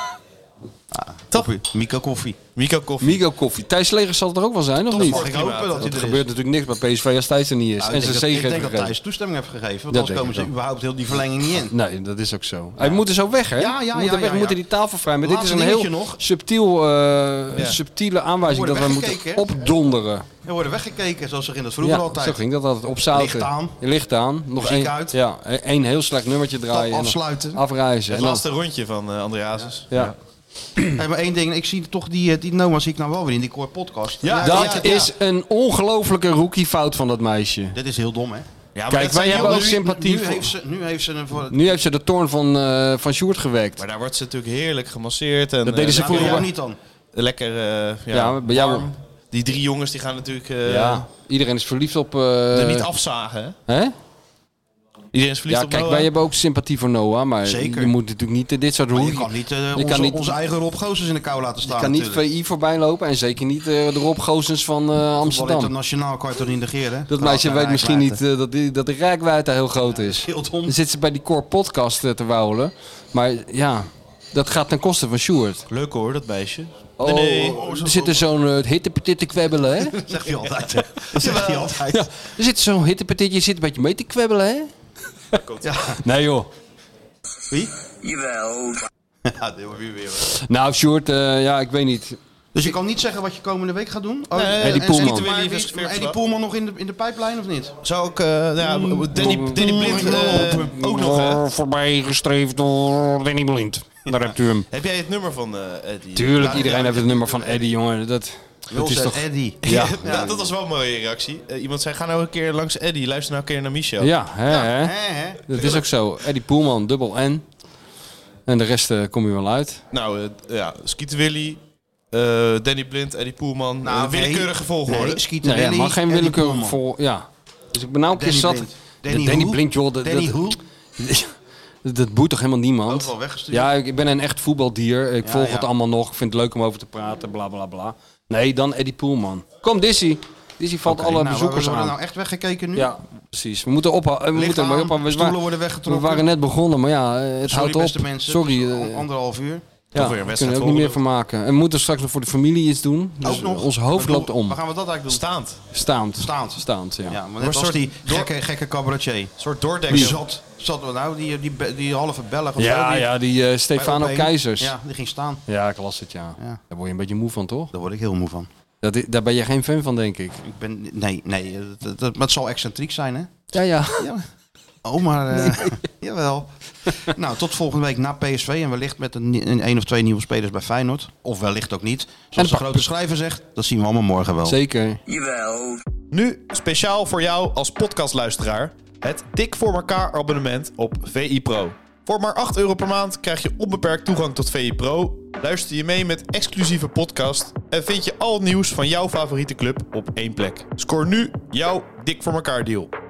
Top. Mico Koffie. Mico Koffie. Migo Koffie. Thijs Legers zal er ook wel zijn, of Toch niet? mag ik hopen dat hij Want er er is. gebeurt natuurlijk niks bij PSV als Thijs er niet is. Nou, en ik zijn denk dat- zegen Ik denk heeft dat gegeven. Thijs toestemming heeft gegeven. Dat Want anders denk komen ik ze überhaupt heel die verlenging niet in. Nee, dat is ook zo. Hij moet er zo weg, hè? Ja, ja, We ja, moeten ja, weg, we ja. moeten die tafel vrij. Maar dit is Laatste een heel dingetje nog. subtiel, eh, Ja. subtiele aanwijzing We dat we worden moeten weggekeken, hè? opdonderen. Er worden weggekeken, zoals er in het vroeger ja, zo altijd. ging dat altijd. Opzouten. Licht aan. Licht aan. Nog Muziek één, uit. ja, e- één heel slecht nummertje draaien. en dan afsluiten. Afreizen. Het En dan- laatste rondje van eh André Hazes. ja. Hey, maar één ding, ik zie toch die, eh, die Noma zie ik nou wel weer in die core podcast. Ja, Dat ja, is een ongelofelijke rookiefout van dat meisje. Dit is heel dom, hè? Ja, maar Kijk, dat wij zijn hebben heel ook leuk- sympathie Nu voor- heeft ze, nu heeft ze een voor. Nou, Nu heeft ze de toorn van, eh van Sjoerd gewekt. Maar daar wordt ze natuurlijk heerlijk gemasseerd. En, Dat deden ze eh, Nou, vroeger bij jou wel. niet dan. Lekker, eh, ja, Ja, bij jou- warm. Die drie jongens die gaan natuurlijk eh, ja. Iedereen is verliefd op... eh, er niet afzagen. Hè? Hè? Iedereen is verliefd Ja, op kijk, Noah. wij hebben ook sympathie voor Noah, maar Zeker. je moet natuurlijk niet eh, dit soort Maar roekie... je kan niet, eh, je onze, kan niet- onze eigen Rob Gozens in de kou laten staan. Ik kan niet natuurlijk. VI voorbij lopen en zeker niet eh, de Rob Goossens van eh, Voetbal Amsterdam. internationaal kan je toch niet negeren? hè? Dat meisje Raad- weet misschien niet raakwijde. eh, dat, die, dat de rijkwijde heel groot is. Heel dom. Dan zit ze bij die core podcast eh, te wouwen. Maar ja, dat gaat ten koste van Sjoerd. Leuk hoor, dat meisje. Oh, er zit er zo'n eh, hittepetitje kwebbelen, hè? Zegt hij altijd. hè? Dat zegt hij altijd. ja, er zit zo'n hittepetitje, je zit een beetje mee te kwebbelen, hè? Nee joh. Wie? Jawel. Ja, dit wordt weer weer. hoor. Nou, Sjoerd, eh, ja, ik weet niet. Dus je kan niet zeggen wat je komende week gaat doen? Oh, en- Eddie en- Poelman. en- Willy maar wie- is weer Eddie verslag. Poelman nog in de, in de pijplijn of niet? Zou ook, eh, nou ja, Mm. Danny, Danny Blind eh, ook nog. hè? Voorbij gestreefd door Danny Blind. Daar hebt u hem. Heb jij het nummer van eh Eddie? Tuurlijk, iedereen heeft het nummer van Eddie, jongen. Dat... Het is Wilson toch- Eddy. Ja, nou, dat was wel een mooie reactie. Eh, iemand zei, ga nou een keer langs Eddie, luister nou een keer naar Michel. Ja, hè, hè? hè, hè? Dat is ook zo. Eddie Poelman, dubbel N. En de rest eh, kom je wel uit. Nou, eh, ja, Skeeter Willy, eh, Danny Blind, Eddie Poelman. Nou, Nou, willekeurige volgorde. Nee, Skeeter Nee, Nou ja, Willy, maar geen Eddie willekeur Poelman. voor. Ja. Dus ik ben nou een Danny keer zat. Blind. Ja, Danny Danny hoe? Blind, joh. dat- Danny dat- hoe? Dat, dat boeit toch helemaal niemand? Ook wel weggestuurd. Ja, ik ik ben een echt voetbaldier. Ik volg ja. het allemaal nog. Ik vind het leuk om over te praten. Bla bla bla. Nee, dan Eddie Poelman. Kom, Dizzy. Dizzy valt Oké, alle nou, bezoekers We aan. worden nou echt weggekeken nu. Ja, precies. We moeten ophouden. We Licht moeten maar aan, ophouden. We, stoelen wa- worden we weggetrokken. waren net begonnen, maar ja, eh, het Sorry, houdt beste op. mensen. Sorry. Het is eh, al anderhalf uur. weer ja, een we wedstrijd kunnen er ook niet meer voor van maken. En we moeten straks nog voor de familie iets doen. Dus Ook nog. Ons hoofd Ik bedoel, loopt om. Waar gaan we dat eigenlijk doen? Staand. Staand. Staand. Staand, ja. Ja, maar een net was soort die door- gekke, gekke cabaretier. Een soort Die doordekker. zat, zat er nou, die, die, die, halve Belg of zo, Ja, die- ja, die eh, Stefano bij OP. Keizers. Ja, die ging staan. Ja, ik las het, ja. Ja. Daar word je een beetje moe van, toch? Daar word ik heel moe van. Dat, i- daar ben je geen fan van, denk ik. Ik ben, nee, nee, eh, dat, dat, maar het zal excentriek zijn, hè? Ja, ja. Ja. Oh, maar... eh, jawel. nou, tot volgende week na PSV. En wellicht met een, ni- een één of twee nieuwe spelers bij Feyenoord. Of wellicht ook niet. Zoals de pak- grote schrijver zegt, dat zien we allemaal morgen wel. Zeker. Jawel. Nu speciaal voor jou als podcastluisteraar het Dik voor elkaar abonnement op VI Pro. Voor maar 8 euro per maand krijg je onbeperkt toegang tot VI Pro. Luister je mee met exclusieve podcast en vind je al het nieuws van jouw favoriete club op één plek. Scoor nu jouw Dik voor elkaar deal.